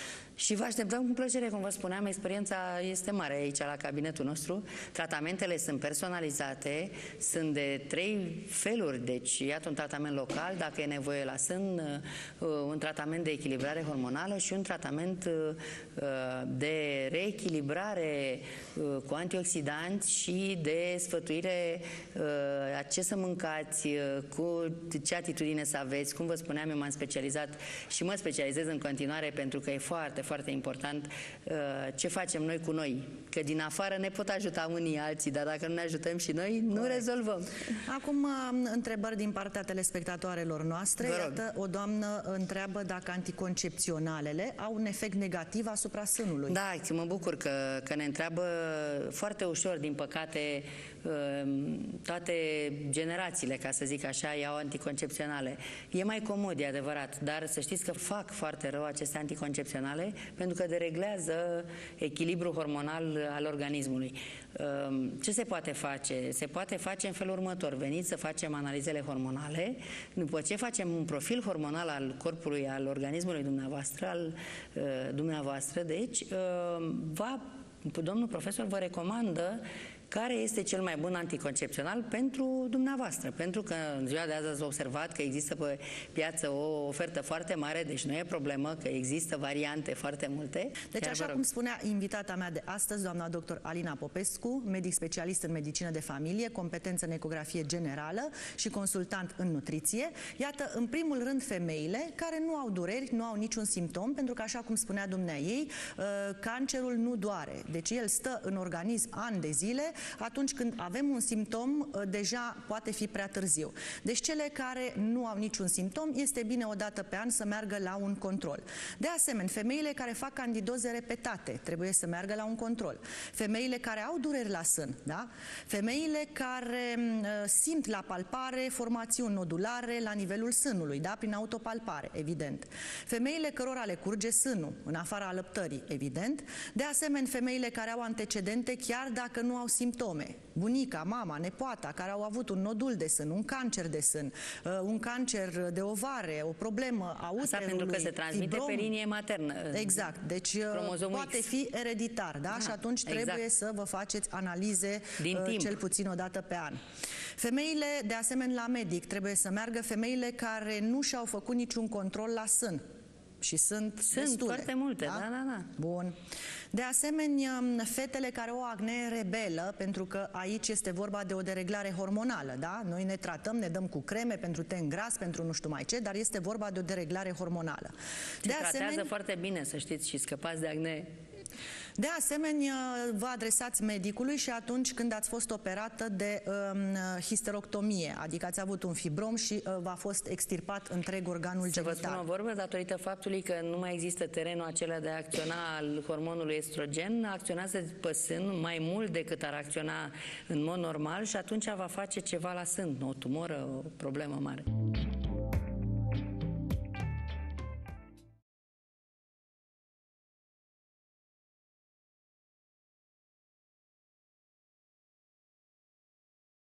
Și vă așteptăm cu plăcere, cum vă spuneam, experiența este mare aici la cabinetul nostru. Tratamentele sunt personalizate, sunt de trei feluri, deci iată un tratament local, dacă e nevoie la sân, uh, un tratament de echilibrare hormonală și un tratament uh, de reechilibrare uh, cu antioxidanți și de sfătuire a ce să mâncați, cu ce atitudine să aveți. Cum vă spuneam, eu m-am specializat și mă specializez în continuare pentru că e foarte, foarte important uh, ce facem noi cu noi. Că din afară ne pot ajuta unii alții, dar dacă nu ne ajutăm și noi, nu Corect. rezolvăm. Acum, uh, întrebări din partea telespectatoarelor noastre. Iată, o doamnă întreabă dacă anticoncepționalele au un efect negativ asupra sânului. Da, mă bucur că, că ne întreabă foarte ușor, din păcate, Ehm, toate generațiile, ca să zic așa, iau anticoncepționale. E mai comod, e adevărat, dar să știți că fac foarte rău aceste anticoncepționale pentru că dereglează echilibrul hormonal al organismului. Ehm, ce se poate face? Se poate face în felul următor. Veniți să facem analizele hormonale. După ce facem un profil hormonal al corpului, al organismului dumneavoastră, al uh, dumneavoastră, deci, uh, va, domnul profesor vă recomandă care este cel mai bun anticoncepțional pentru dumneavoastră. Pentru că în ziua de azi ați observat că există pe piață o ofertă foarte mare, deci nu e problemă că există variante foarte multe. Deci Chiar așa cum spunea invitata mea de astăzi, doamna doctor Alina Popescu, medic specialist în medicină de familie, competență în ecografie generală și consultant în nutriție. Iată, în primul rând, femeile care nu au dureri, nu au niciun simptom, pentru că așa cum spunea dumnea ei, uh, cancerul nu doare. Deci el stă în organism ani de zile, atunci când avem un simptom, uh, deja poate fi prea târziu. Deci cele care nu au niciun simptom, este bine o dată pe an să meargă la un control. De asemenea, femeile care fac candidoze repetate trebuie să meargă la un control. Femeile care au dureri la sân, da? Femeile care mm, uh, simt la palpare formațiuni nodulare la nivelul sânului, da? Prin autopalpare, evident. Femeile cărora le curge sânul, în afara alăptării, evident. De asemenea, femeile care au antecedente, chiar dacă nu au simptome simptome. Bunica, mama, nepoata, care au avut un nodul de sân, un cancer de sân, uh, un cancer de ovare, o problemă a uterului, Asta pentru că se transmite fibrom. pe linie maternă. Exact. Deci uh, poate X. fi ereditar, da? da? Și atunci exact. trebuie să vă faceți analize Din uh, timp. cel puțin o dată pe an. Femeile, de asemenea, la medic trebuie să meargă femeile care nu și-au făcut niciun control la sân. Și sunt Sunt destule, foarte multe, da? da, da, da. Bun. De asemenea, fetele care au acne rebelă, pentru că aici este vorba de o dereglare hormonală, da? Noi ne tratăm, ne dăm cu creme pentru ten gras, pentru nu știu mai ce, dar este vorba de o dereglare hormonală. Se de tratează asemenea, foarte bine, să știți, și scăpați de acne De asemenea, vă adresați medicului și atunci când ați fost operată de um, histeroctomie, adică ați avut un fibrom și uh, v-a fost extirpat întreg organul Să genital. vă spun o vorbă, datorită faptului că nu mai există terenul acela de a acționa al hormonului estrogen, acționează pe sân mai mult decât ar acționa în mod normal și atunci va face ceva la sân, o tumoră, o problemă mare.